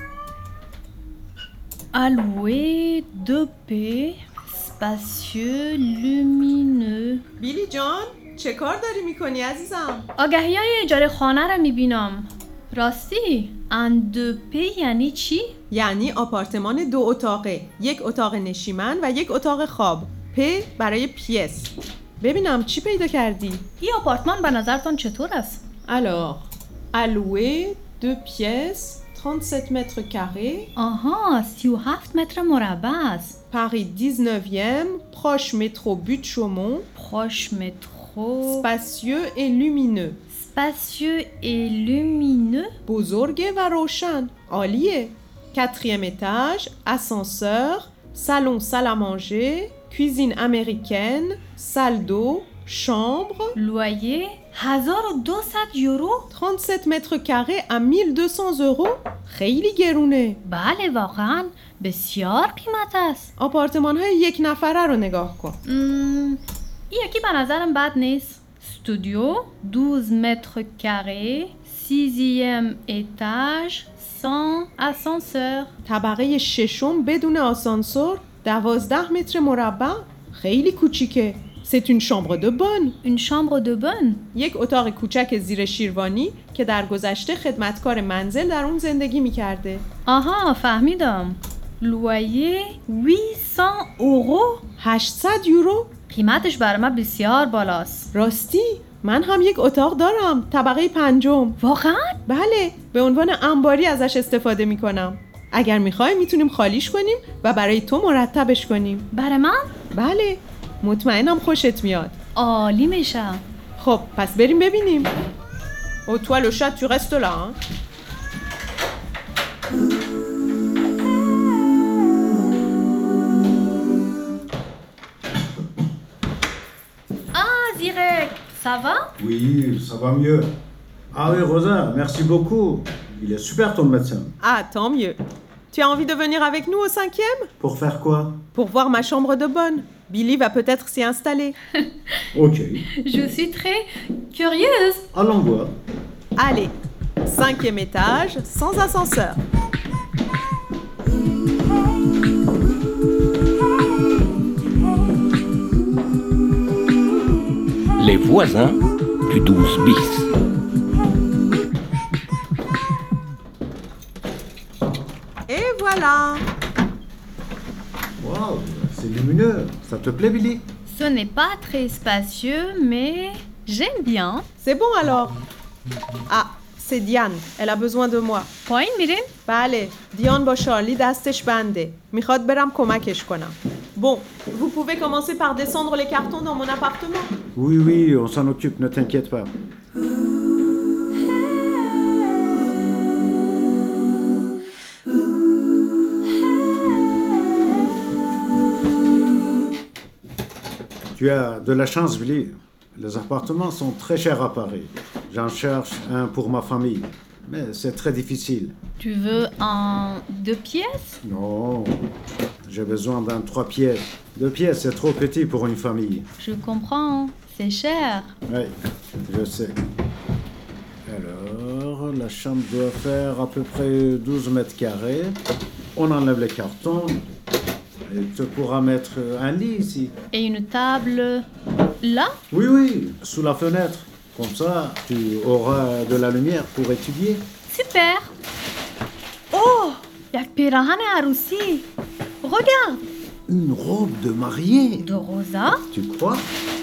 Alloué, dopé, spacieux, lumineux Billy John, چه کار داری میکنی عزیزم؟ آگهی های اجاره خانه را میبینم راستی اندوپه یعنی چی؟ یعنی آپارتمان دو اتاقه یک اتاق نشیمن و یک اتاق خواب پ برای پیس ببینم چی پیدا کردی؟ این آپارتمان به نظرتان چطور است؟ Alors, alloué, deux pièces, 37 mètres carrés, آها 37 متر مربع است Paris 19e, proche métro Butte-Chaumont, پاش مترو spacieux et lumineux. spatieux et lumineux بزرگه و روشن. عالیه. Quatrième étage, ascenseur, salon salle à manger, cuisine américaine, salle d'eau, chambre, لویه 1200 یورو 37 mètres carrés à 1200 euros. خیلی گرونه. بله واقعا بسیار قیمت است آپارتمان های یک نفره رو نگاه کن. مم، این یکی به نظرم بد نیست استودیو 12 متر کره 6 اتاژ 100 اسانسور طبقه ششم بدون آسانسور دوازده متر مربع خیلی کوچیکه ستون شامبر دو بان این شامبر دو بن یک اتاق کوچک زیر شیروانی که در گذشته خدمتکار منزل در اون زندگی میکرده آها فهمیدم لویه 800 اورو 800 یورو قیمتش برای من بسیار بالاست راستی من هم یک اتاق دارم طبقه پنجم واقعا بله به عنوان انباری ازش استفاده میکنم اگر میخوای میتونیم خالیش کنیم و برای تو مرتبش کنیم برای من بله مطمئنم خوشت میاد عالی میشه خب پس بریم ببینیم Oh, او تو لو شات تو رست لا hein. آ زیرک سوا Oui, ça va mieux. Ah oui, Rosa, merci beaucoup. Il est super ton médecin. Ah, tant mieux. Tu as envie de venir avec nous au cinquième Pour faire quoi Pour voir ma chambre de bonne. Billy va peut-être s'y installer. Ok, Je suis très curieuse allons voir. Allez, cinquième étage, sans ascenseur. Les voisins du 12 bis. Et voilà Waouh, c'est lumineux. Ça te plaît, Billy Ce n'est pas très spacieux, mais j'aime bien. C'est bon alors Ah, c'est Diane. Elle a besoin de moi. Bah, پایین میریم؟ بله دیان با شارلی دستش بنده میخواد برم کمکش کنم Bon, vous pouvez commencer par descendre les cartons dans mon appartement. Oui, oui, on s'en occupe, ne t'inquiète pas. Tu as de la chance, Billy. Les appartements sont très chers à Paris. J'en cherche un pour ma famille. Mais c'est très difficile. Tu veux un deux pièces Non, j'ai besoin d'un trois pièces. Deux pièces, c'est trop petit pour une famille. Je comprends, c'est cher. Oui, je sais. Alors, la chambre doit faire à peu près 12 mètres carrés. On enlève les cartons. Et tu pourras mettre un lit ici. Et une table là Oui, oui, sous la fenêtre. Comme ça, tu auras de la lumière pour étudier. Super Oh, یک پیراهن عروسی Regarde Une robe de mariée De Rosa Tu crois